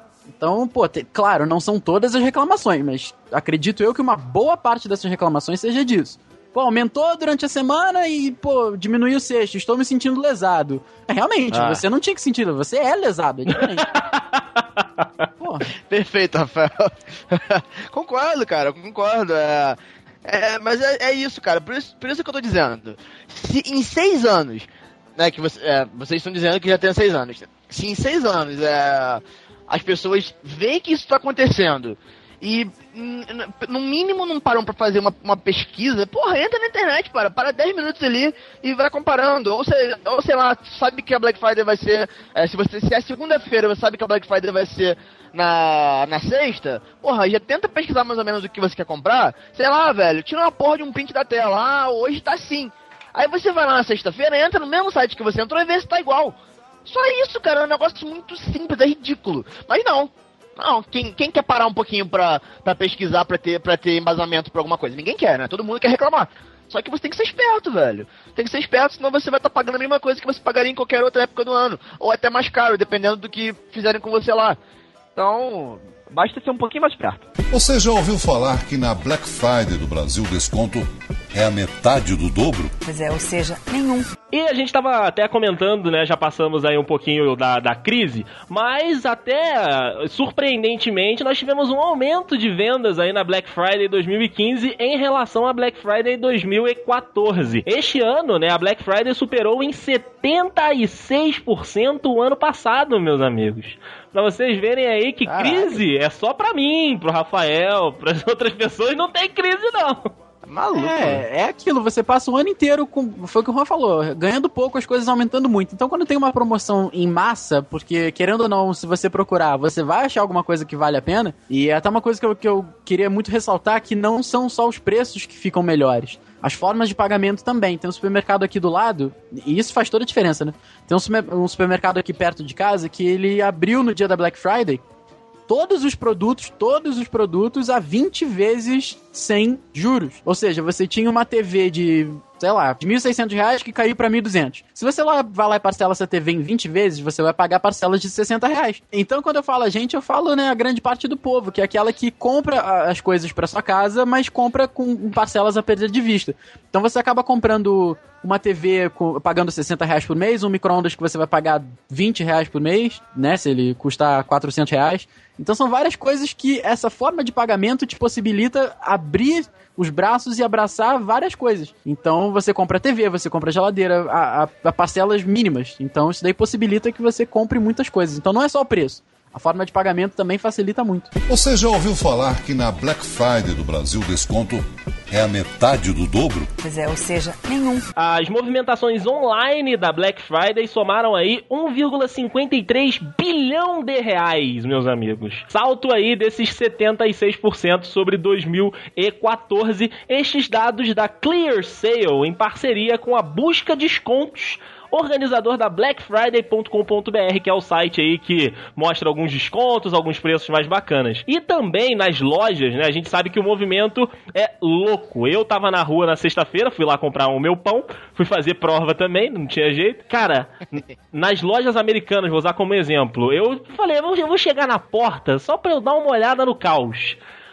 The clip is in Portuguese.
Então, pô, te- claro, não são todas as reclamações, mas acredito eu que uma boa parte dessas reclamações seja disso. Pô, aumentou durante a semana e, pô, diminuiu o sexto, estou me sentindo lesado. É, realmente, Ah. você não tinha que sentir, você é lesado, é diferente. Perfeito, Rafael. concordo, cara, concordo. É, é, mas é, é isso, cara. Por isso, por isso que eu tô dizendo. Se em seis anos, né, que você- é, vocês estão dizendo que já tem seis anos. Se em seis anos é, as pessoas veem que isso tá acontecendo e hum, no mínimo não param pra fazer uma, uma pesquisa, porra, entra na internet, para, para 10 minutos ali e vai comparando. Ou, sei- ou sei lá, sabe que a Black Friday vai ser. é, se, você, se é segunda-feira, você sabe que a Black Friday vai ser na, na sexta, porra, já tenta pesquisar mais ou menos o que você quer comprar. Sei lá, velho, tira uma porra de um print da tela. Ah, hoje tá assim. Aí você vai lá na sexta-feira, entra no mesmo site que você entrou e vê se tá igual. Só isso, cara, é um negócio muito simples, é ridículo. Mas não. Não, quem, quem quer parar um pouquinho pra, pra pesquisar, pra ter, pra ter embasamento pra alguma coisa? Ninguém quer, né? Todo mundo quer reclamar. Só que você tem que ser esperto, velho. Tem que ser esperto, senão você vai estar pagando a mesma coisa que você pagaria em qualquer outra época do ano. Ou até mais caro, dependendo do que fizerem com você lá. Então, basta ser um pouquinho mais perto. Você já ouviu falar que na Black Friday do Brasil o desconto é a metade do dobro? Pois é, ou seja, nenhum. E a gente tava até comentando, né? Já passamos aí um pouquinho da, da crise, mas até surpreendentemente nós tivemos um aumento de vendas aí na Black Friday 2015 em relação à Black Friday 2014. Este ano, né, a Black Friday superou em 76% o ano passado, meus amigos. Pra vocês verem aí que Caralho. crise é só pra mim, pro Rafael, pras outras pessoas não tem crise não. Maluco. É, é aquilo, você passa o ano inteiro com. Foi o que o Juan falou, ganhando pouco, as coisas aumentando muito. Então, quando tem uma promoção em massa, porque querendo ou não, se você procurar, você vai achar alguma coisa que vale a pena. E é até uma coisa que eu, que eu queria muito ressaltar: que não são só os preços que ficam melhores. As formas de pagamento também. Tem um supermercado aqui do lado, e isso faz toda a diferença, né? Tem um, um supermercado aqui perto de casa que ele abriu no dia da Black Friday todos os produtos, todos os produtos a 20 vezes sem juros. Ou seja, você tinha uma TV de, sei lá, de 1.600 reais que caiu pra 1.200. Se você lá, vai lá e parcela essa TV em 20 vezes, você vai pagar parcelas de 60 reais. Então, quando eu falo a gente, eu falo, né, a grande parte do povo, que é aquela que compra as coisas pra sua casa, mas compra com parcelas a perda de vista. Então, você acaba comprando uma TV com- pagando 60 reais por mês, um micro-ondas que você vai pagar 20 reais por mês, né? Se ele custar 400 reais. Então são várias coisas que essa forma de pagamento te possibilita abrir os braços e abraçar várias coisas. Então você compra TV, você compra geladeira, a, a- a parcelas mínimas. Então isso daí possibilita que você compre muitas coisas. Então não é só o preço. A forma de pagamento também facilita muito. Você já ouviu falar que na Black Friday do Brasil o desconto é a metade do dobro? Pois é, ou seja, nenhum. As movimentações online da Black Friday somaram aí 1,53 bilhão de reais, meus amigos. Salto aí desses 76% sobre 2014. Estes dados da Clear Sale em parceria com a Busca Descontos organizador da blackfriday.com.br, que é o site aí que mostra alguns descontos, alguns preços mais bacanas. E também nas lojas, né? A gente sabe que o movimento é louco. Eu tava na rua na sexta-feira, fui lá comprar o meu pão, fui fazer prova também, não tinha jeito. Cara, nas lojas americanas, vou usar como exemplo, eu falei, eu vou- eu vou chegar na porta só pra eu dar uma olhada no caos.